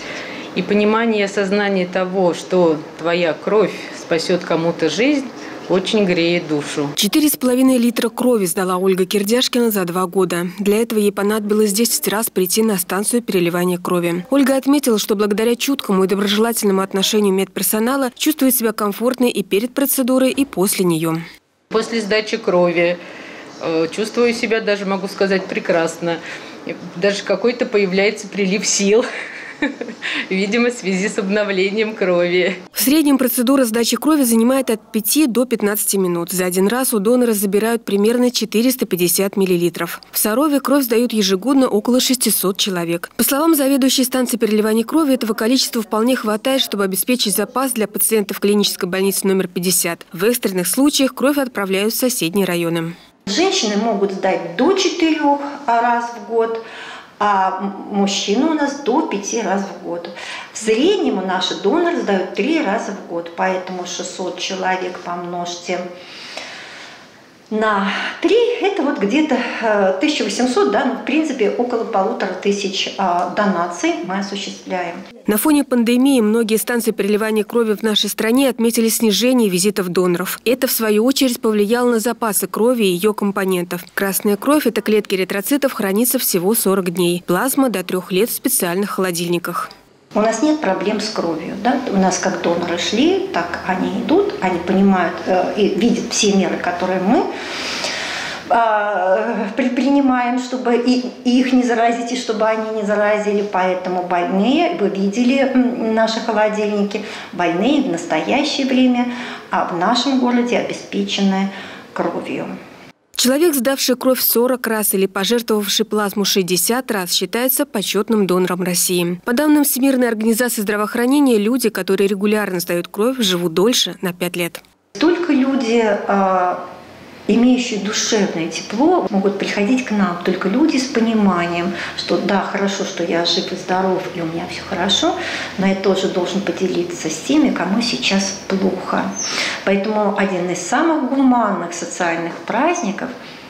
И понимание и осознание того, что твоя кровь спасет кому-то жизнь, очень греет душу. Четыре с половиной литра крови сдала Ольга Кирдяшкина за два года. Для этого ей понадобилось 10 раз прийти на станцию переливания крови. Ольга отметила, что благодаря чуткому и доброжелательному отношению медперсонала чувствует себя комфортно и перед процедурой, и после нее. После сдачи крови чувствую себя даже, могу сказать, прекрасно. Даже какой-то появляется прилив сил. Видимо, в связи с обновлением крови. В среднем процедура сдачи крови занимает от 5 до 15 минут. За один раз у донора забирают примерно 450 миллилитров. В Сарове кровь сдают ежегодно около 600 человек. По словам заведующей станции переливания крови, этого количества вполне хватает, чтобы обеспечить запас для пациентов клинической больницы номер 50. В экстренных случаях кровь отправляют в соседние районы. Женщины могут сдать до 4 раз в год, а мужчины у нас до 5 раз в год. В среднем наши доноры сдают 3 раза в год, поэтому 600 человек помножьте на 3, это вот где-то 1800, э, да, ну, в принципе, около полутора тысяч а, донаций мы осуществляем. На фоне пандемии многие станции переливания крови в нашей стране отметили снижение визитов доноров. Это, в свою очередь, повлияло на запасы крови и ее компонентов. Красная кровь – это клетки эритроцитов, хранится всего 40 дней. Плазма – до трех лет в специальных холодильниках. У нас нет проблем с кровью. Да? У нас как доноры шли, так они идут, они понимают э, и видят все меры, которые мы э, предпринимаем, чтобы и, их не заразить, и чтобы они не заразили. Поэтому больные, вы видели наши холодильники, больные в настоящее время а в нашем городе обеспечены кровью. Человек, сдавший кровь 40 раз или пожертвовавший плазму 60 раз, считается почетным донором России. По данным Всемирной организации здравоохранения, люди, которые регулярно сдают кровь, живут дольше на 5 лет. Только люди а, имеющие душевное тепло, могут приходить к нам только люди с пониманием, что да, хорошо, что я жив и здоров, и у меня все хорошо, но я тоже должен поделиться с теми, кому сейчас плохо. Поэтому один из самых гуманных социальных праздников –